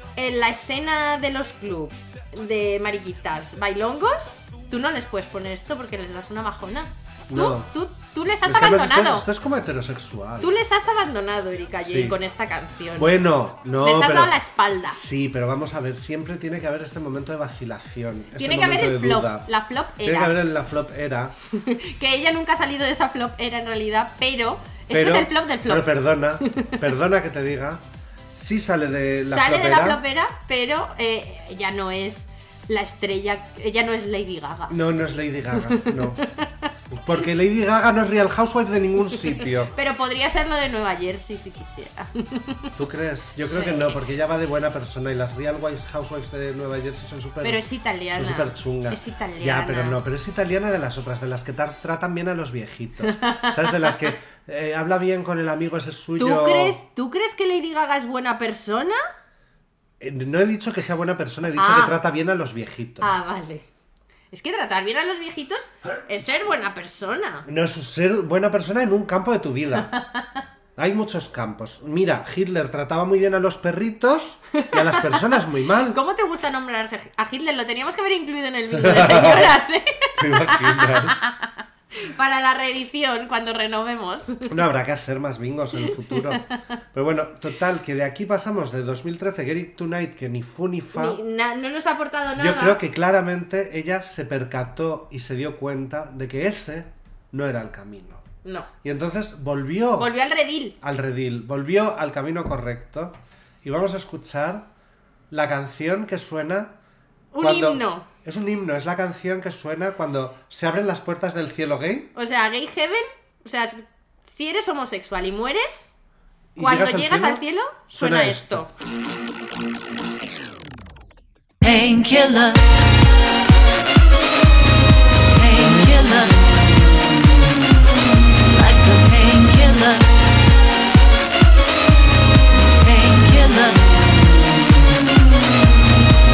en la escena de los clubs de mariquitas bailongos. Tú no les puedes poner esto porque les das una bajona. Tú, No. tú, tú les has Es que además esto es- abandonado. Esto es como heterosexual. Tú les has abandonado, Erika Jane, Sí. con esta canción. Bueno, no. les has pero... dado la espalda. Sí, pero vamos a ver, siempre tiene que haber este momento de vacilación. este Tiene que haber momento el de flop. duda. La flop Tiene que era. haber el- la flop era. Que ella nunca ha salido de esa flop era en realidad, pero. Pero, este es el flop del flop. Pero perdona, perdona que te diga. Sí sale de la Sale flop de la era. flopera, pero eh, ella no es la estrella, ella no es Lady Gaga. No, no es Lady Gaga, no. Porque Lady Gaga no es Real Housewife de ningún sitio. Pero podría ser lo de Nueva Jersey si quisiera. Pues ¿Tú crees? Yo creo Sí. que no, porque ella va de buena persona y las Real Wise Housewives de Nueva Jersey son súper. Pero es italiana. Son súper chungas. Es italiana. Ya, pero no, pero es italiana de las otras, de las que tra- tratan bien a los viejitos. ¿Sabes? De las que eh, habla bien con el amigo ese suyo. ¿Tú, crees, ¿Tú crees que Lady Gaga es buena persona? Eh, No he dicho que sea buena persona, he dicho Ah. que trata bien a los viejitos. Ah, vale. Es que tratar bien a los viejitos es ser buena persona. No es ser buena persona en un campo de tu vida. Hay muchos campos. Mira, Hitler trataba muy bien a los perritos y a las personas muy mal. ¿Cómo te gusta nombrar a Hitler? Lo teníamos que haber incluido en el vídeo de señoras, ¿eh? ¿Te imaginas? Para la reedición, cuando renovemos. No habrá que hacer más bingos en el futuro. Pero bueno, total, que de aquí pasamos de 2013, Get It Tonight, que ni fu ni fa. Ni- na- no nos ha aportado nada. Yo creo que claramente ella se percató y se dio cuenta de que ese no era el camino. No. Y entonces volvió, Volvió al redil. al redil, volvió al camino correcto. Y vamos a escuchar la canción que suena. Un cuando- himno. Es un himno, es la canción que suena cuando se abren las puertas del cielo gay. O sea, gay heaven, o sea, si eres homosexual y mueres, y cuando llegas al cielo, suena, suena esto. Painkiller. Painkiller. Like a painkiller. Painkiller.